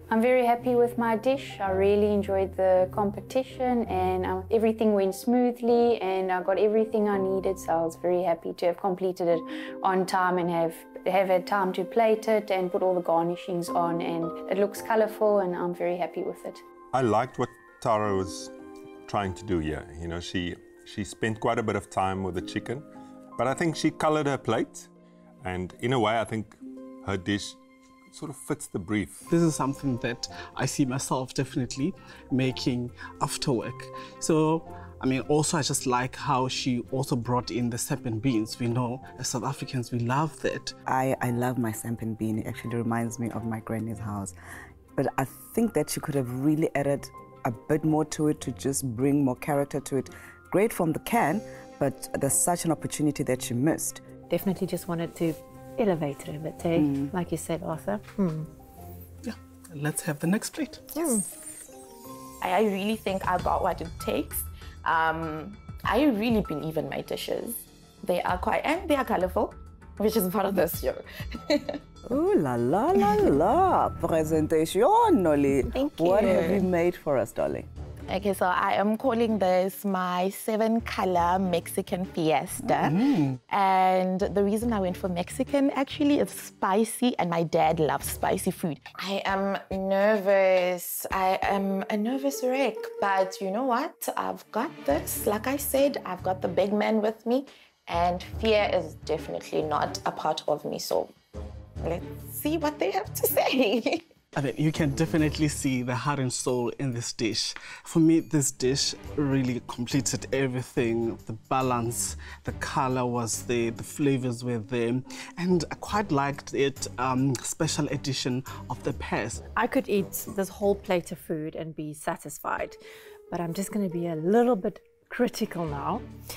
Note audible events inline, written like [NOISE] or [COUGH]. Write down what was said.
I'm very happy with my dish. I really enjoyed the competition and uh, everything went smoothly and I got everything I needed so I was very happy to have completed it on time and have have had time to plate it and put all the garnishings on and it looks colorful and I'm very happy with it. I liked what Tara was trying to do here. You know, she she spent quite a bit of time with the chicken, but I think she colored her plate, and in a way, I think her dish sort of fits the brief. This is something that I see myself definitely making after work. So, I mean, also I just like how she also brought in the samp and beans. We know as South Africans, we love that. I, I love my samp and bean. It actually reminds me of my granny's house. But I think that she could have really added a bit more to it to just bring more character to it. Great from the can, but there's such an opportunity that she missed. Definitely just wanted to elevate it a bit, eh? Mm. Like you said, Arthur. Hmm. Let's have the next plate. I, I really think I got what it takes. Um, I really believe in my dishes. They are quite, and they are colorful, which is part of this show. [LAUGHS] Ooh la la la la. [LAUGHS] Presentation, Nolly. Thank you. What have you. you made for us, darling? Okay, so I am calling this my seven color Mexican fiesta. And the reason I went for Mexican actually is spicy, and my dad loves spicy food. I am nervous. I am a nervous wreck. But you know what? I've got this. Like I said, I've got the big man with me, and fear is definitely not a part of me. So let's see what they have to say. [LAUGHS] I mean, you can definitely see the heart and soul in this dish. For me, this dish really completed everything. The balance, the color was there, the flavors were there, and I quite liked it. Um, special edition of the pears. I could eat this whole plate of food and be satisfied, but I'm just going to be a little bit critical now